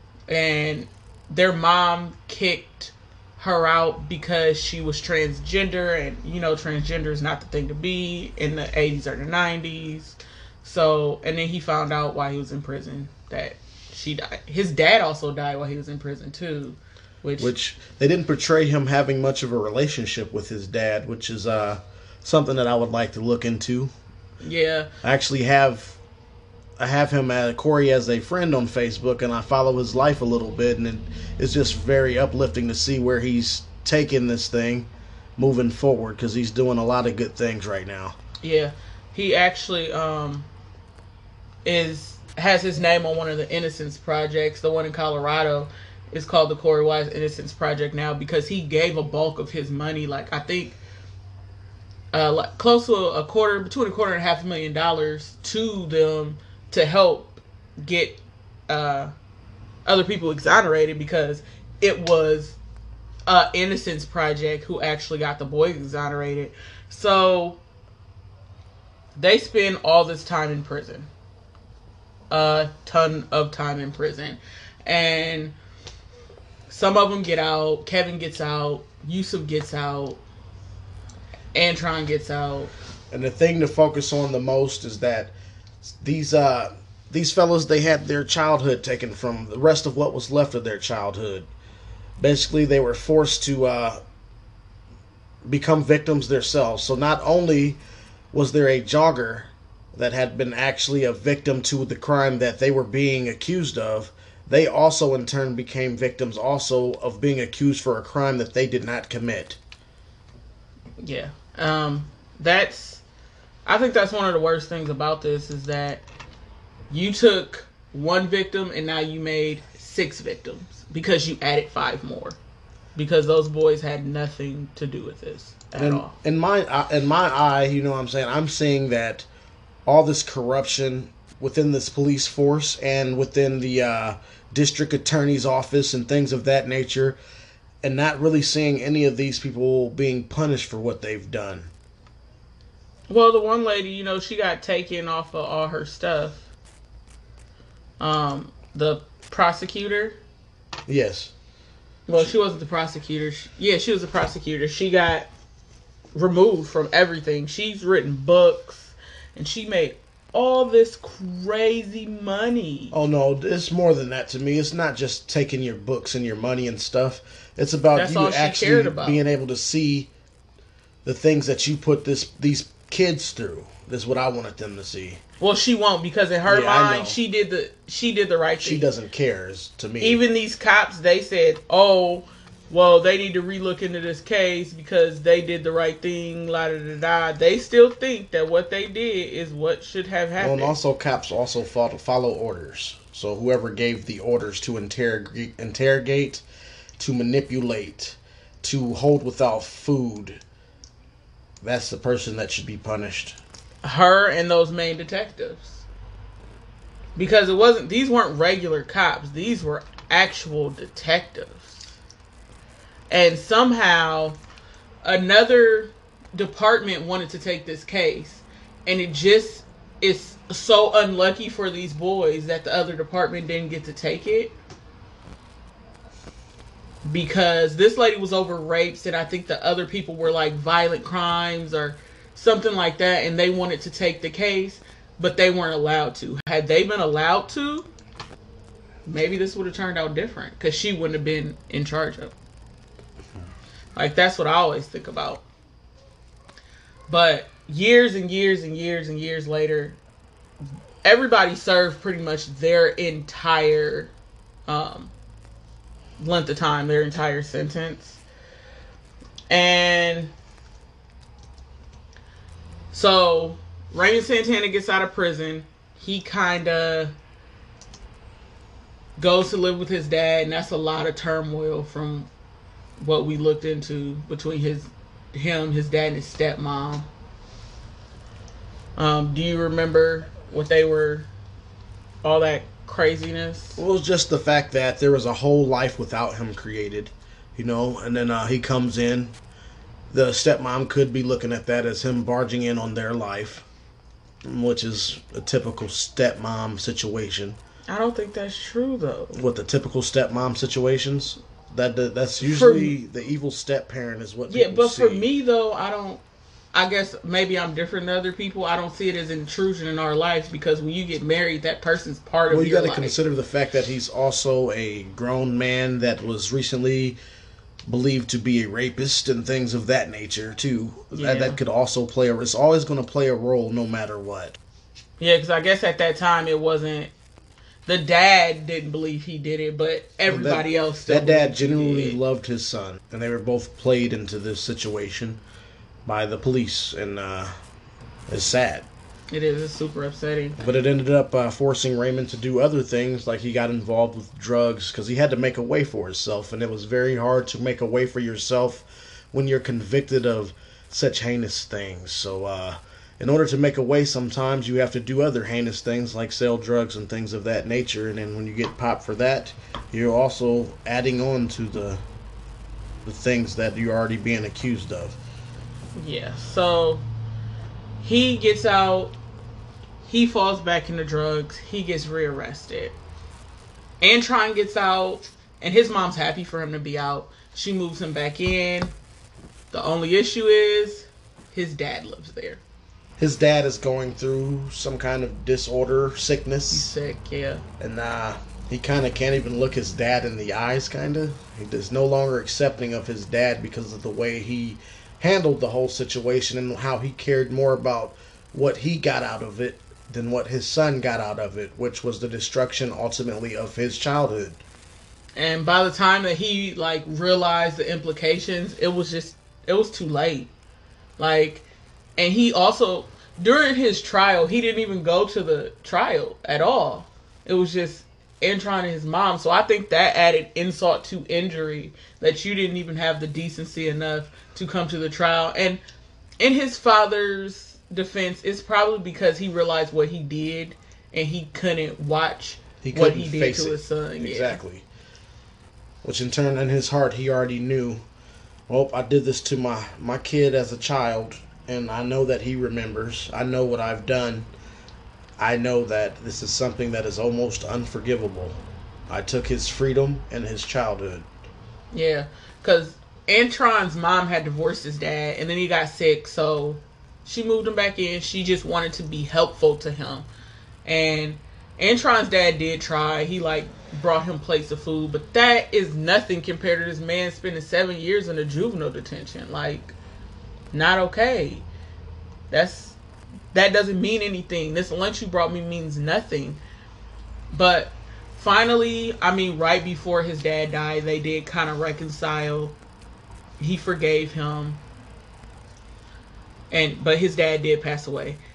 And their mom kicked her out because she was transgender, and you know, transgender is not the thing to be in the '80s or the '90s. So, and then he found out while he was in prison that she died. His dad also died while he was in prison too, which which they didn't portray him having much of a relationship with his dad, which is uh, something that I would like to look into. Yeah, I actually have I have him at Korey as a friend on Facebook, and I follow his life a little bit, and it, it's just very uplifting to see where he's taking this thing, moving forward, because he's doing a lot of good things right now. Yeah, he actually um is has his name on one of the Innocence projects. The one in Colorado is called the Korey Wise Innocence Project now because he gave a bulk of his money, like I think, uh, like close to a quarter, between a quarter and a half million dollars to them to help get uh, other people exonerated because it was a Innocence Project who actually got the boys exonerated. So they spend all this time in prison a ton of time in prison. And some of them get out. Kevin gets out. Yusef gets out. Antron gets out. And the thing to focus on the most is that these uh these fellas they had their childhood taken from the rest of what was left of their childhood. Basically, they were forced to uh, become victims themselves. So not only was there a jogger that had been actually a victim to the crime that they were being accused of, they also in turn became victims also of being accused for a crime that they did not commit. Yeah. Um that's I think that's one of the worst things about this is that you took one victim and now you made six victims because you added five more because those boys had nothing to do with this at in, all. In my uh, in my eye, you know what I'm saying? I'm seeing that all this corruption within this police force and within the uh, district attorney's office and things of that nature, and not really seeing any of these people being punished for what they've done. Well, the one lady, you know, she got taken off of all her stuff. Um, the prosecutor. Yes. Well, she wasn't the prosecutor. She, yeah, she was the prosecutor. She got removed from everything. She's written books and she made all this crazy money. Oh no, it's more than that to me. It's not just taking your books and your money and stuff. It's about That's you actually being able to see the things that you put this these kids through. That's what I wanted them to see. Well, she won't because in her yeah, mind, she did the she did the right thing. She doesn't care to me. Even these cops, they said, "Oh, well, they need to relook into this case because they did the right thing, la da da da. They still think that what they did is what should have happened. Well, and also cops also follow, follow orders. So whoever gave the orders to interrogate, interrogate, to manipulate, to hold without food, that's the person that should be punished. Her and those main detectives. Because it wasn't; these weren't regular cops; these were actual detectives and somehow another department wanted to take this case. And it just is so unlucky for these boys that the other department didn't get to take it. Because this lady was over rapes and i think the other people were like violent crimes or something like that. And they wanted to take the case but they weren't allowed to. Had they been allowed to maybe this would have turned out different. Because she wouldn't have been in charge of like that's what I always think about. But years and years and years and years later, everybody served pretty much their entire um length of time, their entire sentence. And so Raymond Santana gets out of prison. He kind of goes to live with his dad, and that's a lot of turmoil from what we looked into between his him, his dad, and his stepmom. Um, do you remember what they were? All that craziness. Well, it was just the fact that there was a whole life without him created, you know, and then uh, he comes in. The stepmom could be looking at that as him barging in on their life, which is a typical stepmom situation. I don't think that's true though. What the typical stepmom situations? That, that that's usually the evil step parent is what. Yeah, but for me though, I don't. I guess maybe I'm different than other people. I don't see it as intrusion in our lives because when you get married, that person's part Well, of Well, you got to consider the fact that he's also a grown man that was recently believed to be a rapist and things of that nature too. Yeah. That that could also play a. It's always going to play a role no matter what. Yeah, because I guess at that time it wasn't. The dad didn't believe he did it, but everybody that, else. That dad genuinely loved his son, and they were both played into this situation by the police, and uh, it's sad. It is. It's super upsetting. But it ended up uh, forcing Raymond to do other things, like he got involved with drugs because he had to make a way for himself, and it was very hard to make a way for yourself when you're convicted of such heinous things. So, uh, in order to make a way, sometimes you have to do other heinous things like sell drugs and things of that nature, and then when you get popped for that, you're also adding on to the the things that you're already being accused of. Yeah. So he gets out. He falls back into drugs. He gets rearrested. Antron gets out, and his mom's happy for him to be out. She moves him back in. The only issue is his dad lives there. His dad is going through some kind of disorder, sickness. He's sick, yeah. and uh, he kind of can't even look his dad in the eyes. Kind of, he is no longer accepting of his dad because of the way he handled the whole situation and how he cared more about what he got out of it than what his son got out of it, which was the destruction ultimately of his childhood. And by the time that he like realized the implications, it was just it was too late. Like and he also during his trial, he didn't even go to the trial at all. It was just Antron and his mom. So I think that added insult to injury that you didn't even have the decency enough to come to the trial. And in his father's defense, it's probably because he realized what he did and he couldn't watch He what couldn't he did to it. his son. Yeah. Exactly. Which in turn, in his heart, he already knew. Well, I did this to my my kid as a child, and I know that he remembers. I know what I've done. I know that this is something that is almost unforgivable. I took his freedom and his childhood. Yeah, because Antron's mom had divorced his dad, and then he got sick, so she moved him back in. She just wanted to be helpful to him, and Antron's dad did try. He like brought him plates of food, but that is nothing compared to this man spending seven years in a juvenile detention. Like, not okay. That's that doesn't mean anything. This lunch you brought me means nothing. But finally, I mean, right before his dad died, they did kind of reconcile. He forgave him, and but his dad did pass away.